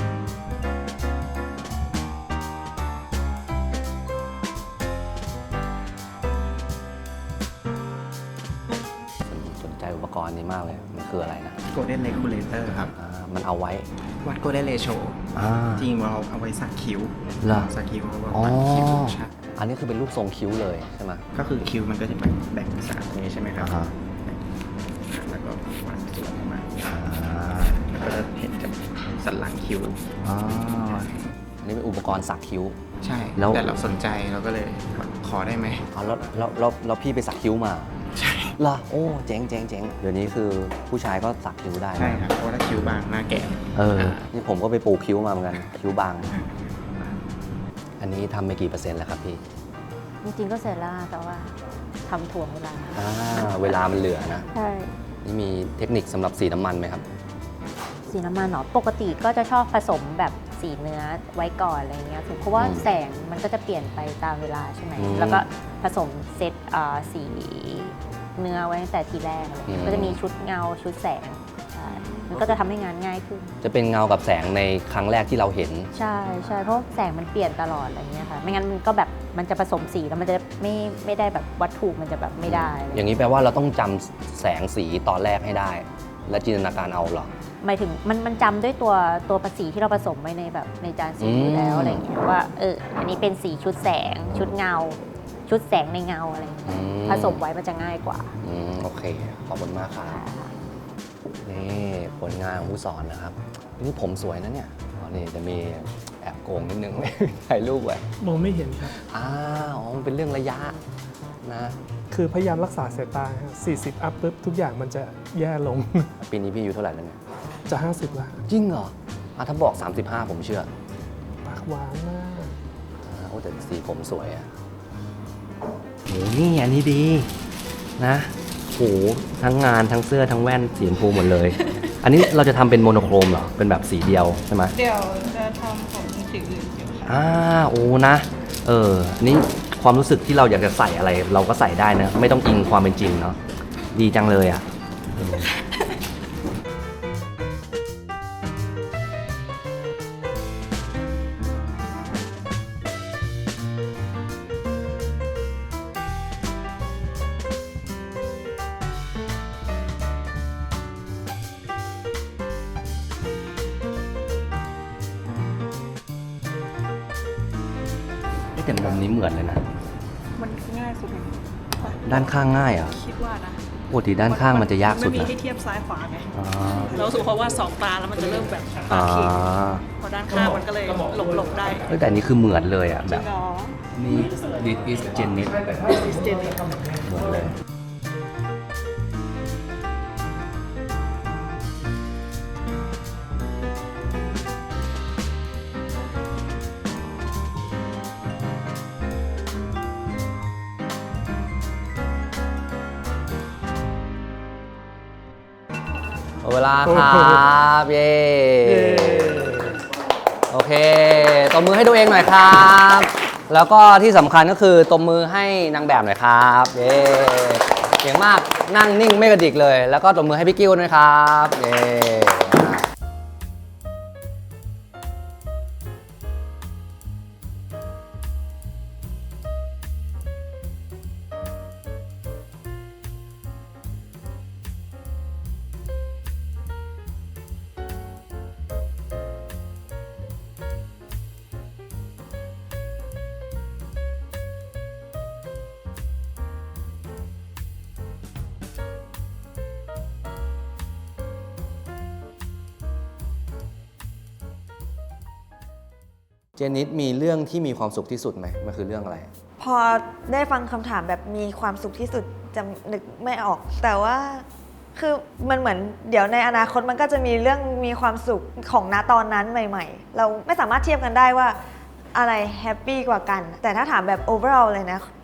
วัด Golden Ratio อ่า จริงเราเอาไว้สักคิ้วเหรอ สักคิ้วเอาไว้อ๋อวัดคิ้วชัดอันนี้คือเป็นรูปทรงคิ้วเลยใช่ไหม ก็คือคิ้วมันก็จะแบ่งแบ่งเป็นสามนี้ใช่ไหมครับอ่าฮะ แล้วก็วัดส่วนออกมาอ่าแล้วก็จะเห็นจากสันหลังคิ้ว อ่าอันนี้เป็นอุปกรณ์สักคิ้ว ใช่ แล้ว แต่เราสนใจเราก็เลยขอได้ไหม อ๋อแล้วแล้วแล้วแล้วพี่ไปสักคิ้วมาใช่ เหรอโอ้เจ๋งเจ๋งเจ๋งเดี๋ยวนี้คือผู้ชายก็สักคิ้วได้นะใช่ครับเพราะว่าถ้าคิ้วบางหน้าแก่เออนี่ผมก็ไปปลูกคิ้วมาเหมือนกัน คิ้วบาง อันนี้ทำไปกี่เปอร์เซ็นต์แล้วครับพี่จริงๆก็เสร็จแล้วแต่ว่าทำถ่วงเวลาอ่าเวลามันเหลือนะใช่นี่มีเทคนิคสำหรับสีน้ำมันไหมครับ สีน้ำมันเนาะปกติก็จะชอบผสมแบบสีเนื้อไว้ก่อนอะไรเงี้ยเพราะว่าอืมแสงมันก็จะเปลี่ยนไปตามเวลาใช่ไหมอืม แล้วก็ผสมเซตอ่าสี เนื้อไว้ตั้งแต่ทีแรกอะไรเงี้อืยมก็จะมีชุดเงาชุดแสงใช่มันก็จะทำให้งานง่ายขึ้น จะเป็นเงากับแสงในครั้งแรกที่เราเห็น ใช่ใช่เพราะแสงมันเปลี่ยนตลอดอะไรเงี้ยค่ะ ไม่งั้นมันก็แบบมันจะผสมสีแล้วมันจะไม่ไม่ได้แบบวัตถุมันจะแบบไม่ได้อะไรอย่างนี้แปลว่าเราต้องจำแสงสีตอนแรกให้ได้ และจินตนาการเอาเหรอ หมายถึงมันมันจำด้วยตัวตัวภาษีที่เราผสมไว้ในแบบในจานสีอยู่แล้วอืม อะไรเงี้ยว่าเอออันนี้เป็นสีชุดแสงชุดเงา ชุดแสงในเงาอะไรเงี้ยอืมผสมไว้มันจะง่ายกว่า อืมโอเค ขอบคุณมากครับ นี่ผลงานของผู้สอนนะครับ นี่ผมสวยนะเนี่ยอ๋อนี่จะมีแอบโกงนิดนึง ถ่ายรูปไว้มองไม่เห็นครับ อ้าวอ๋อมันเป็นเรื่องระยะนะ คือพยายามรักษาสายตาฮะ40 อัพปุ๊บทุกอย่างมันจะแย่ลง ปีนี้พี่อายุเท่าไหร่แล้วเนี่ย จะ 50แล้วจริงเหรออะถ้าบอก 35 ผมเชื่อปากหวานมาก อ่าโอ้แต่สีผมสวยอะโห นี่อันนี้ดีนะโหทั้งงานทั้งเสื้อทั้งแว่นสีชมพูหมดเลย อันนี้เราจะทำเป็นโมโนโครมเหรอ เป็นแบบสีเดียวใช่ไหมเดี๋ยวจะทำผมสีอื่นอยู่ค่ะอ่าโอ้นะ เอออันนี่ความรู้สึกที่เราอยากจะใส่อะไร เราก็ใส่ได้นะ ไม่ต้องอิงความเป็นจริงเนาะดีจังเลยอะเออเอ๊ ปกติด้านข้างมันจะยากสุดไม่มีนะให้เทียบซ้ายขวาไงอ่าเราสูเพราะว่าสองตาแล้วมันจะเริ่มแบบตาอ่าขีดพอด้านข้างมันก็เลยหลบหลบๆได้เฮ้ยแต่อันนี้คือเหมือนเลยอะจแบริบงเหรอ นี่ this is Janet เจนนี่เหมือนเลย ลาครับเย้เย้โอเคตบมือให้ตัวเองหน่อยครับ แล้วก็ที่สำคัญก็คือตบมือให้นางแบบหน่อยครับเย้เก่งมากนั่งนิ่งไม่กระดิกเลย แล้วก็ตบมือให้พี่กิ้วด้วยครับเย้ จนิสมีเรื่องที่มีความสุขที่สุดไหมมันคือเรื่องอะไร พอได้ฟังคำถามแบบมีความสุขที่สุดจะนึกไม่ออก แต่ว่าคือมันเหมือนเดี๋ยวในอนาคตมันก็จะมีเรื่องมีความสุขของณตอนนั้นใหม่ ๆ เราไม่สามารถเทียบกันได้ว่าอะไรแฮปปี้กว่ากัน แต่ถ้าถามแบบ overall เลยนะ